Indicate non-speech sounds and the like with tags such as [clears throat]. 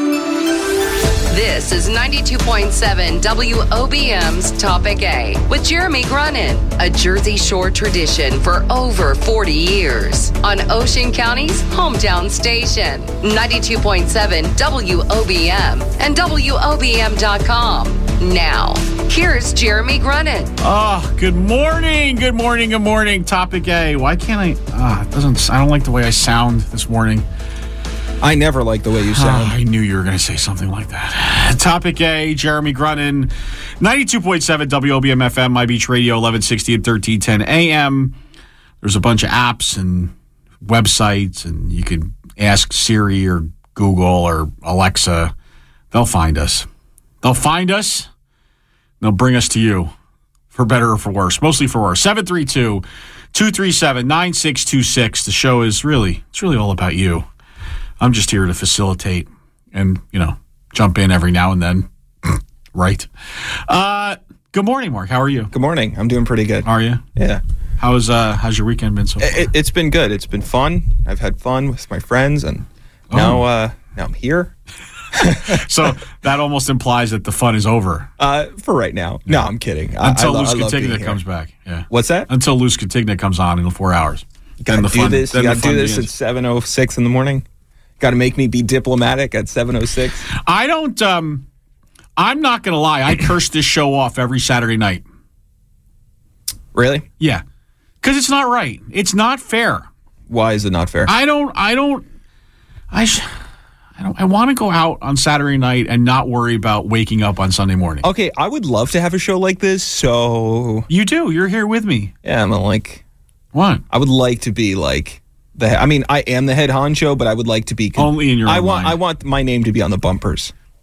This is 92.7 WOBM's Topic A with Jeremy Grunin, a Jersey Shore tradition for over 40 years on Ocean County's hometown station. 92.7 WOBM and WOBM.com. Now, here's Jeremy Grunin. Oh, good morning. Good morning. Good morning. Topic A. Why can't I? Ah, it doesn't. I don't like the way I sound this morning. I never like the way you Ah, sound. I knew you were going to say something like that. Topic A. Jeremy Grunin, ninety-two point seven WOBM FM, My Beach Radio, eleven sixty and thirteen ten AM. There's a bunch of apps and websites, and you can ask Siri or Google or Alexa. They'll find us. They'll find us. They'll bring us to you for better or for worse, mostly for worse. 732 237 9626. The show is really, it's really all about you. I'm just here to facilitate and, you know, jump in every now and then. [clears throat] right. Uh, good morning, Mark. How are you? Good morning. I'm doing pretty good. Are you? Yeah. How's uh how's your weekend been so far? It, it's been good. It's been fun. I've had fun with my friends, and now, uh, now I'm here. [laughs] so that almost implies that the fun is over Uh, for right now. No, I'm kidding. I- until I, lo- Luz I love being Catigna here. comes back. Yeah. What's that? Until Luz Catigna comes on in four hours. You gotta do fun- this. You gotta do fun this begins. at 7:06 in the morning. Got to make me be diplomatic at 7:06. I don't. Um, I'm not going to lie. I curse this show off every Saturday night. Really? Yeah, because it's not right. It's not fair. Why is it not fair? I don't. I don't. I. Sh- I. I want to go out on Saturday night and not worry about waking up on Sunday morning. okay, I would love to have a show like this. So You do. You're here with me. yeah, I'm like, What? I would like to be like the. I mean, I am the head honcho, but I would like to be Only in your I want. mind. I want my name to be on the bumpers.